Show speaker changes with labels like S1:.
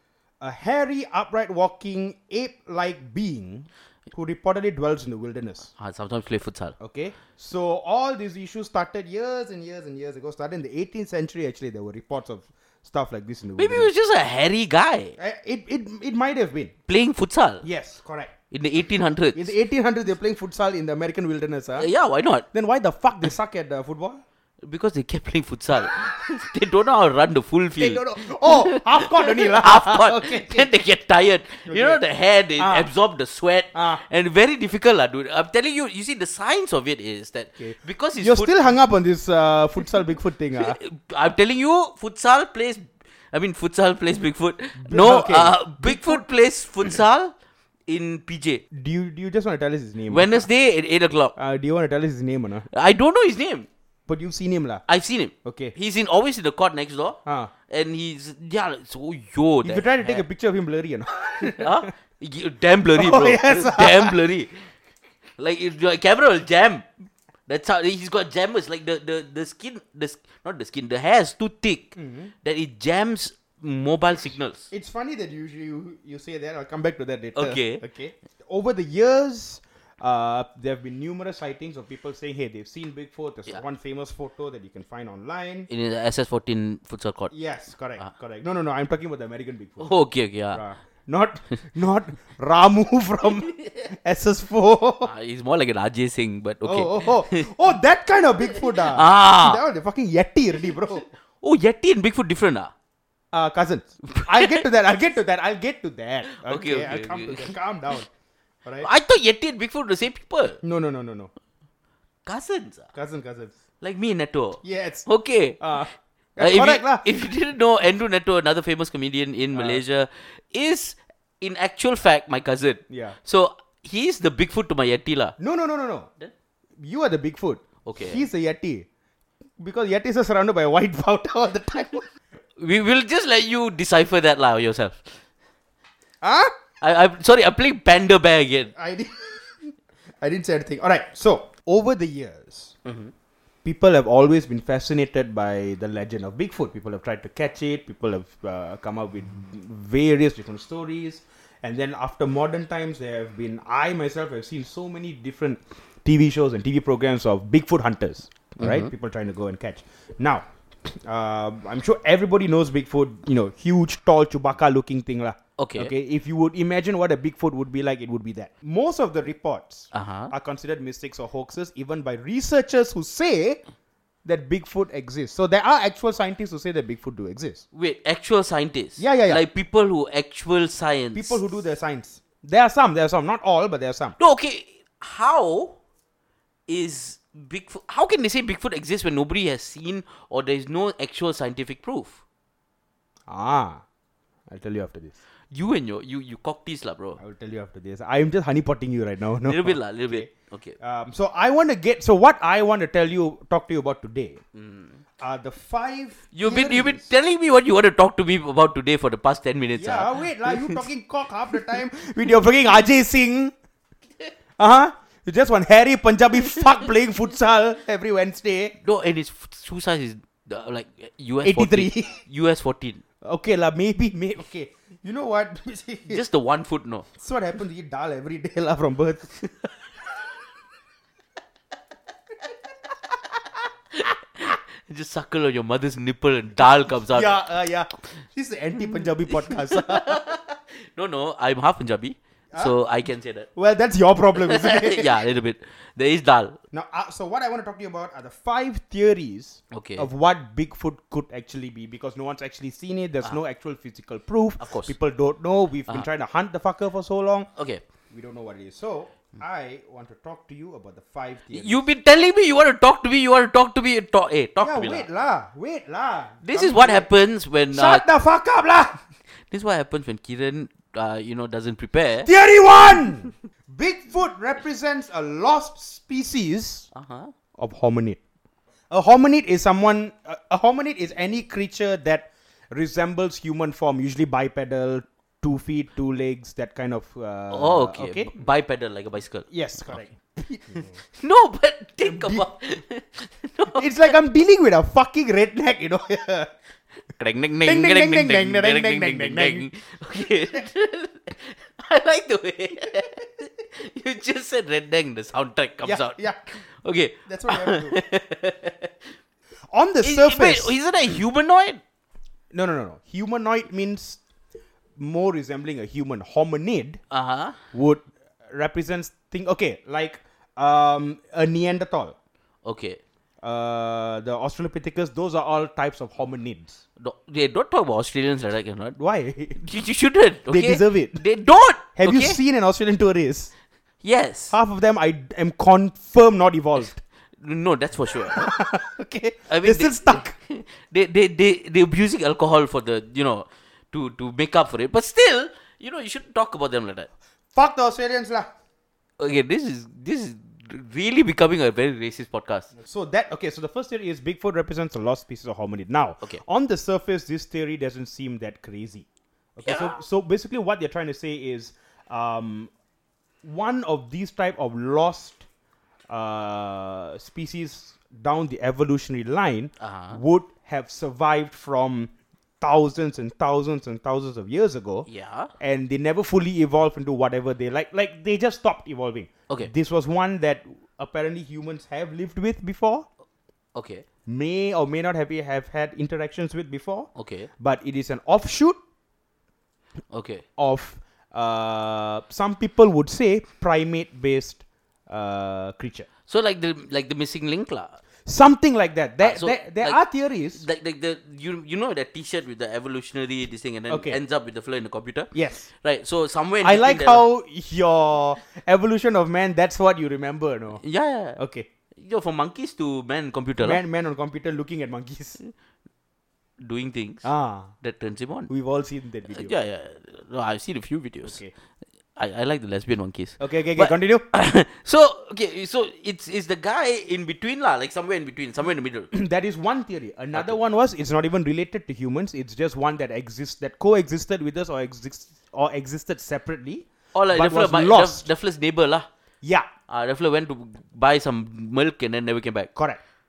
S1: a hairy, upright walking ape-like being who reportedly dwells in the wilderness.
S2: ah, sometimes play futsal.
S1: Okay, so all these issues started years and years and years ago. Started in the 18th century, actually, there were reports of stuff like this in the
S2: Maybe he
S1: wilderness.
S2: was just a hairy guy
S1: Uh, it, it it might have been.
S2: playing futsal
S1: Yes, correct.
S2: in the 1800s.
S1: In the 1800s, they're playing futsal in the American wilderness. Huh?
S2: Uh, yeah, why not?
S1: Then why the fuck they suck at uh, football?
S2: Because they kept playing futsal. they don't know how to run the full field.
S1: They don't know. Oh, half court only lah.
S2: Half court.
S1: Okay.
S2: Then they get tired. You know the hair they
S1: Ah.
S2: absorb the sweat
S1: Ah.
S2: and very difficult, lah, dude. I'm telling you. You see, the science of it is that
S1: Okay.
S2: because it's
S1: You're still hung up on this uh, futsal Bigfoot thing, huh?
S2: I'm telling you, futsal plays. I mean, futsal plays Bigfoot. No,
S1: okay.
S2: uh, Bigfoot plays futsal in PJ.
S1: Do you do you just want to tell us his name?
S2: Wednesday at eight o'clock.
S1: Uh, do you want to tell us his name or not?
S2: I don't know his name.
S1: But you've seen him lah.
S2: I've seen him.
S1: Ah. Okay.
S2: He's in always in the court next door.
S1: Ah.
S2: And he's yeah. So yo.
S1: If you try to take a picture of him blurry, you know.
S2: huh? You- Damn blurry,
S1: Oh,
S2: bro.
S1: yes.
S2: Damn blurry. Like if the camera will jam. That's how he's got jammers. Like the the, the skin, the s- not the skin, the hair is too thick
S1: Mm-hmm.
S2: that it jams mobile signals.
S1: It's funny that you you, you say that. I'll come back to that later.
S2: Okay.
S1: Okay. Over the years, uh, there have been numerous sightings of people saying, "Hey, they've seen Bigfoot." There's
S2: Yeah.
S1: one famous photo that you can find online.
S2: In the SS14 futsal court.
S1: Yes, correct, correct. No, no, no. I'm talking about the American Bigfoot.
S2: Ah. Oh, okay, okay, yeah.
S1: Uh, not not Ramu from SS4.
S2: Uh, he's more like an Ajay Singh, but okay.
S1: Oh, oh, oh, oh, that kind of Bigfoot. Ah.
S2: Ah.
S1: That was the fucking Yeti, really, bro.
S2: Oh, Yeti and Bigfoot different, ah.
S1: Uh, cousins. I'll get to that. I'll get to that. I'll get to that. Okay,
S2: okay,
S1: I'll come
S2: okay.
S1: to that. Calm down. All right.
S2: I thought Yeti and Bigfoot were the same people.
S1: No, no, no, no, no.
S2: Cousins, ah.
S1: Cousin, cousins.
S2: like me and Neto.
S1: Yes.
S2: Okay.
S1: Uh,
S2: Uh, if,
S1: correct,
S2: you,
S1: lah.
S2: if you didn't know, Andrew Neto, another famous comedian in Malaysia, is in actual fact my cousin.
S1: Yeah.
S2: So he is the Bigfoot to my Yeti lah.
S1: No, no, no, no, no.
S2: Then?
S1: You are the Bigfoot.
S2: Okay.
S1: He's a Yeti. Because Yetis are surrounded by white powder all the time.
S2: We will just let you decipher that lah yourself.
S1: huh?
S2: I, I'm sorry, I'm playing Panda Bear again.
S1: I didn't. I didn't say anything. All right. So over the years, people have always been fascinated by the legend of Bigfoot. People have tried to catch it. People have uh, come up with various different stories. And then after modern times, there have been. I myself have seen so many different TV shows and TV programs of Bigfoot hunters. Right? People trying to go and catch. Now. Uh, I'm sure everybody knows Bigfoot, you know, huge, tall, Chewbacca looking thing. lah.
S2: Okay.
S1: Okay. If you would imagine what a Bigfoot would be like, it would be that. Most of the reports
S2: Uh-huh.
S1: are considered mistakes or hoaxes, even by researchers who say that Bigfoot exists. So there are actual scientists who say that Bigfoot do exist.
S2: Wait, actual scientists.
S1: Yeah, yeah, yeah.
S2: Like people who actual science.
S1: People who do their science. There are some. There are some. Not all, but there are some.
S2: No, okay. How is Bigfoot? How can they say Bigfoot exists when nobody has seen or there is no actual scientific proof?
S1: Ah, I'll tell you after this.
S2: You and your you you cock tease lah, bro.
S1: I will tell you after this. I'm just honeypotting you right now. No.
S2: Little bit lah, little bit. Okay.
S1: Um, so I want to get. So what I want to tell you, talk to you about today, are the five.
S2: Hmm. You've been you've been
S1: theories-
S2: telling me what you want to talk to me about today for the past ten minutes.
S1: Yeah,
S2: ah.
S1: wait, lah. You talking cock half the time with your fucking Ajay Singh. Uh huh. You just want Harry Punjabi fuck playing futsal every Wednesday.
S2: No, and his f- shoe size is uh, like uh, US
S1: 83.
S2: 14. US fourteen.
S1: Okay, lah. Maybe, maybe. Okay. You know what? That's
S2: Just the one foot, no.
S1: what happens. You eat dal every day, lah, from birth.
S2: Just suckle on your mother's nipple and dal comes out.
S1: yeah, uh, yeah. This is the anti-Punjabi podcast.
S2: No, no, I'm half Punjabi, so I can say that.
S1: well, Ah. that's your problem, isn't it?
S2: yeah, a little bit. There is dal.
S1: Now, uh, so what I want to talk to you about are the five theories
S2: Okay.
S1: of what Bigfoot could actually be because no one's actually seen it. There's no actual physical proof.
S2: Ah. Of course. Ah.
S1: People don't know. We've been trying to hunt the fucker for so long.
S2: Okay.
S1: We don't know what it is. So,
S2: Hmm.
S1: I want to talk to you about the five theories.
S2: You've been telling me you want to talk to me, you want to talk to me, and talk, hey, talk to
S1: yeah,
S2: me. lah.
S1: wait, lah. Wait, lah.
S2: This
S1: Come
S2: is what
S1: here.
S2: happens when uh,
S1: Shut the fuck up, lah.
S2: this is what happens when Kiran uh, you know doesn't prepare.
S1: Theory one Bigfoot represents a lost species
S2: Uh-huh.
S1: of hominid. A hominid is someone. A, a hominid is any creature that resembles human form, usually bipedal, two feet, two legs, that kind of. Uh,
S2: Oh, okay. B- bipedal like a bicycle.
S1: Yes, correct.
S2: No, but think about no.
S1: it's like I'm dealing with a fucking redneck, you know.
S2: Ding, ding,
S1: Ding,
S2: ding,
S1: ding,
S2: ding, ding,
S1: ding,
S2: ding, ding,
S1: ding, ding,
S2: ding, ding,
S1: ding,
S2: ding, ding. Okay. I like the way you just said redneck. The soundtrack comes
S1: yeah,
S2: out.
S1: yeah.
S2: Okay.
S1: That's what I have to do. On the
S2: Is,
S1: surface,
S2: wait, is it a humanoid?
S1: no, no, no, no. Humanoid means more resembling a human. Hominid
S2: Uh huh.
S1: would represents thing. Okay, like um, a Neanderthal.
S2: Okay.
S1: uh, the Australopithecus, those are all types of hominids.
S2: No, they don't talk about Australians like that, you know.
S1: Why?
S2: You, you shouldn't. Okay?
S1: deserve it.
S2: They don't.
S1: Have you
S2: okay?
S1: seen an Australian tourist?
S2: Yes.
S1: Half of them, I am confirm not evolved.
S2: No, that's for sure.
S1: okay,
S2: I mean,
S1: they're still stuck.
S2: They they they they're abusing alcohol for the you know to to make up for it. But still, you know, you shouldn't talk about them like that.
S1: Fuck the Australians lah.
S2: Okay, this is this is really becoming a very racist podcast.
S1: So that okay. So the first theory is Bigfoot represents a lost species of hominid. Now,
S2: Okay.
S1: on the surface, this theory doesn't seem that crazy. Okay,
S2: Yeah.
S1: so so basically, what they're trying to say is um, one of these type of lost uh, species down the evolutionary line
S2: Uh-huh.
S1: would have survived from thousands and thousands and thousands of years ago
S2: Yeah.
S1: and they never fully evolved into whatever they like like they just stopped evolving
S2: Okay.
S1: this was one that apparently humans have lived with before
S2: Okay.
S1: may or may not have, have had interactions with before
S2: Okay.
S1: but it is an offshoot
S2: Okay.
S1: of uh, some people would say primate based uh, creature
S2: So like the like the missing link lah.
S1: something like that there,
S2: Ah, so,
S1: there, there
S2: like-
S1: are theories
S2: Like like the you you know that T-shirt with the evolutionary this thing and then
S1: Okay.
S2: ends up with the flair in the computer.
S1: yes
S2: Right. So somewhere. in
S1: i
S2: between
S1: like
S2: there are-
S1: how your evolution of man that's what you remember no
S2: Yeah. yeah. yeah.
S1: okay
S2: Yo, from monkeys to man computer lah,
S1: man man on computer looking at monkeys
S2: doing things
S1: ah
S2: that turns him on.
S1: we've all seen that video
S2: Yeah, yeah. No, I've seen a few videos.
S1: okay
S2: I, I like the lesbian monkeys.
S1: okay okay, okay
S2: But-
S1: continue
S2: so okay, so it's it's the guy in between lah, like somewhere in between, somewhere in the middle.
S1: that is one theory. Another one was it's not even related to humans. It's just one that exists that coexisted with us or exists or existed separately.
S2: Or like
S1: but
S2: the
S1: was
S2: my
S1: lost.
S2: The, the neighbor lah.
S1: yeah,
S2: Uh, Raffler went to buy some milk and then never came back.
S1: correct.